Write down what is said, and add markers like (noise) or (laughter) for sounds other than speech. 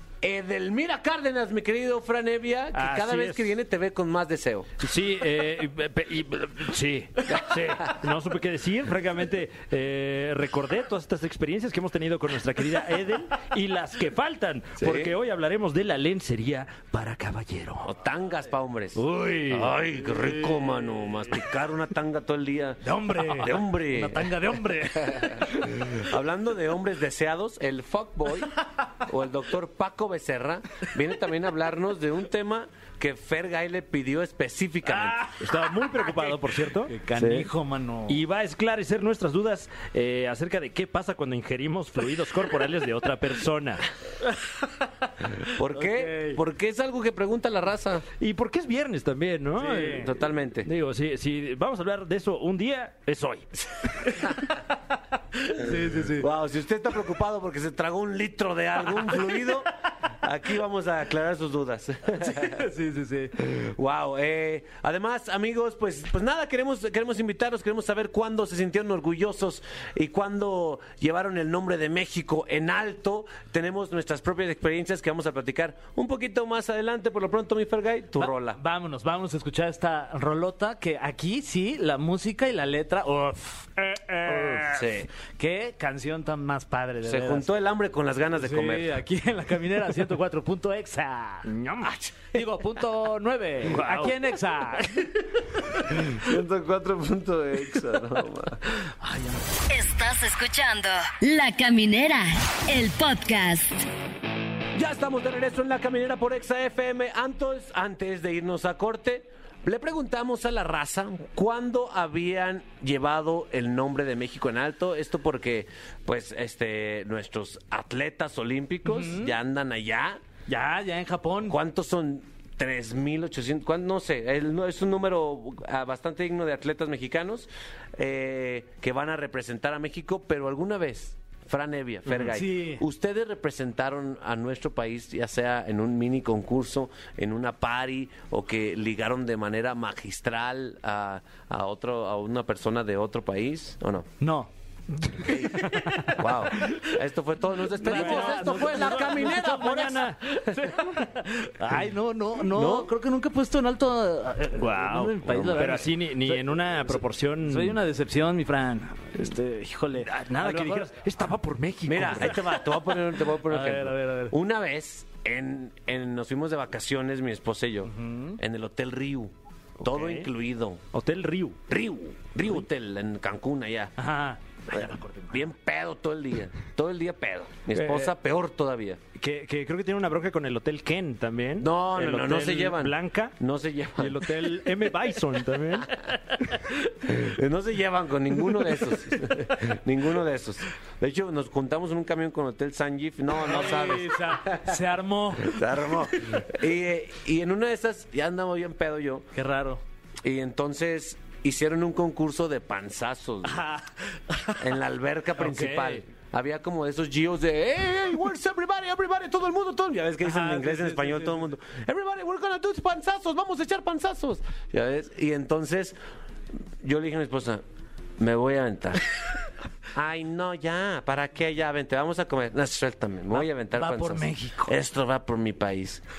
Edelmira Cárdenas, mi querido Fran Evia, que Así cada vez es. que viene te ve con más deseo. Sí, eh, y- pe- y- sí, sí. No supe qué decir. Francamente, eh, recordé todas estas experiencias que hemos tenido con nuestra querida Eden y las que faltan, porque hoy hablaremos de la lencería para caballero. O tangas pa' hombres. Uy. Ay, qué rico, mano. Masticar una tanga todo el día. De hombre. De hombre. (laughs) Una tanga de (laughs) hombre. Hablando de hombres deseados, el fuckboy o el doctor Paco Becerra viene también a hablarnos de un tema que Fergay le pidió específicamente. Estaba muy preocupado, por cierto. Canijo, mano. Y va a esclarecer nuestras dudas eh, acerca de qué pasa cuando ingerimos fluidos corporales de otra persona. ¿Por qué? Ah, Ok. Porque es algo que pregunta la raza. Y porque es viernes también, ¿no? Eh, Totalmente. Digo, si, si vamos a hablar de eso un día, es (laughs) hoy. Wow, si usted está preocupado porque se tragó un litro de algún (laughs) fluido, aquí vamos a aclarar sus dudas. sí, sí, sí. Wow, eh, además amigos, pues, pues nada, queremos, queremos invitarlos, queremos saber cuándo se sintieron orgullosos y cuándo llevaron el nombre de México en alto. Tenemos nuestras propias experiencias que vamos a platicar un poquito más adelante. Por lo pronto, mi Fergay, tu Va- rola. Vámonos, vámonos a escuchar esta rolota que aquí sí, la música y la letra. uf. Eh, eh. Sí. Qué canción tan más padre. De Se veras. juntó el hambre con las ganas de Sí, comer. aquí en la caminera 104. punto exa. Digo, punto 9. Wow. Aquí en exa. 104.exa, no, ma. Estás escuchando La Caminera, el podcast. Ya estamos de regreso en la caminera por Exa FM. Antes, antes de irnos a corte, le preguntamos a la raza cuándo habían llevado el nombre de México en alto. Esto porque, pues, este, nuestros atletas olímpicos ya andan allá. Ya, ya en Japón. ¿Cuántos son? 3.800, ¿cuán- no sé, el nu- es un número ah, bastante digno de atletas mexicanos eh, que van a representar a México, pero alguna vez, Fran Evia, Fergay, Sí. ustedes representaron a nuestro país, ya sea en un mini concurso, en una party, o que ligaron de manera magistral a, a otro, a una persona de otro país, ¿o no? No. wow. Esto fue todo, nos despedimos, Bueno, esto nos- fue la nos- caminera nos- por mañana. (laughs) Ay, no, no, no, ¿No? Creo que nunca he puesto en alto. eh, el Wow. nombre del país, la pero verdad. así ni, ni en una proporción. Soy una decepción, mi Fran. Este, híjole. Nada Mm. A lo que mejor- dijeras, estaba por México. Mira, ahí te va, te voy a poner, te voy a poner un A ver, ejemplo. a ver, a ver. Una vez en, en- nos fuimos de vacaciones, mi esposa y yo, en el Hotel Riu. Todo Ok. incluido. Hotel Río. Riu, Riu Hotel en Cancún allá. Ajá. Bien pedo todo el día. Todo el día pedo. Mi esposa peor todavía. Que, que creo que tiene una bronca con el Hotel Ken también. No, no, El no, no Hotel se llevan. Blanca. No se Y el llevan. Hotel M. Bison (laughs) también. (laughs) No se llevan con ninguno de esos. ninguno de esos. De hecho, nos juntamos en un camión con Hotel San Gif. No, no sabes. Sí, se- se armó. Se armó. Y, eh, y en una de esas, ya andaba bien pedo yo. Qué raro. Y entonces hicieron un concurso de panzazos güey, Ah. en la alberca principal. Ok. Había como esos geos de, hey, hey, where's everybody, everybody, todo el mundo, todo. Ya ves que dicen Ajá, en inglés, sí, en sí, español, sí, todo el mundo. Everybody, we're gonna do panzazos, vamos a echar panzazos. Ya ves. Y entonces yo le dije a mi esposa, me voy a aventar. (laughs) Ay, no, ya, ¿para qué ya? Vente, vamos a comer. No, suéltame, me voy a aventar va por panzazos. México. Esto va por mi país.